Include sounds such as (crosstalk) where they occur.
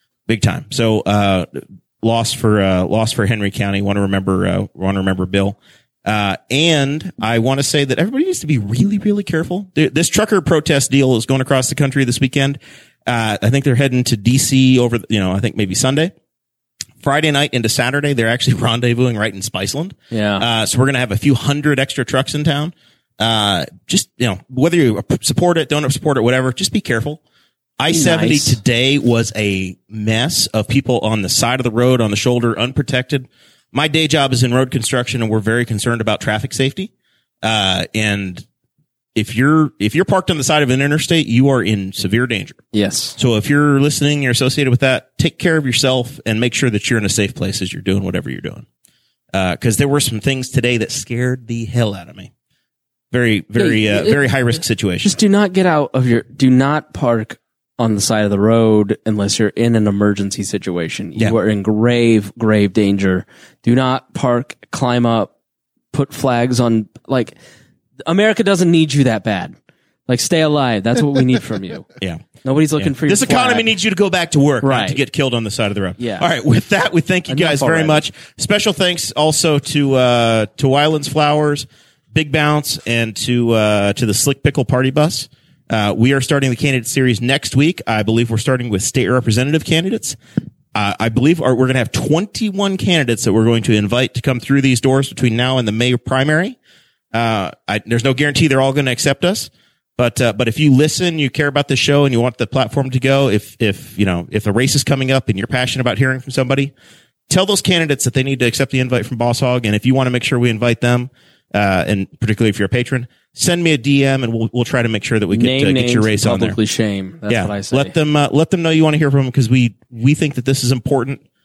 big time. So, uh, loss for, uh, loss for Henry County. Want to remember, uh, want to remember Bill. Uh, and I want to say that everybody needs to be really, really careful. Th- This trucker protest deal is going across the country this weekend. Uh, I think they're heading to DC over, you know, I think maybe Sunday. Friday night into Saturday, they're actually (laughs) rendezvousing right in Spiceland. Yeah. Uh, so we're going to have a few hundred extra trucks in town. Uh, just, you know, whether you support it, don't support it, whatever, just be careful. I-70 nice. today was a mess of people on the side of the road, on the shoulder, unprotected. My day job is in road construction and we're very concerned about traffic safety. Uh, and if you're, if you're parked on the side of an interstate, you are in severe danger. yes. So if you're listening, you're associated with that, take care of yourself and make sure that you're in a safe place as you're doing whatever you're doing. Because there were some things today that scared the hell out of me. Very, very, uh, very high risk situation. Just do not get out of your. Do not park on the side of the road unless you're in an emergency situation. Yeah. You are in grave, grave danger. Do not park, climb up, put flags on. Like America doesn't need you that bad. Like stay alive. That's what we need from (laughs) you. Yeah. Nobody's looking for your This economy flag. needs you to go back to work, not Right. to get killed on the side of the road. Yeah. All right. With that, we thank you Enough guys very already. much. Special thanks also to uh, to Wyland's Flowers, Big Bounce, and to uh, to the Slick Pickle Party Bus. Uh, we are starting the candidate series next week. I believe we're starting with state representative candidates. Uh, I believe our, we're going to have 21 candidates that we're going to invite to come through these doors between now and the May primary. Uh, I, there's no guarantee they're all going to accept us. But uh, but if you listen, you care about the show, and you want the platform to go. If if you know if a race is coming up and you're passionate about hearing from somebody, tell those candidates that they need to accept the invite from Boss Hog. And if you want to make sure we invite them, uh, and particularly if you're a patron, send me a DM, and we'll we'll try to make sure that we get, uh, Name get names your race on there publicly shame. That's what I say. let them uh, let them know you want to hear from them because we we think that this is important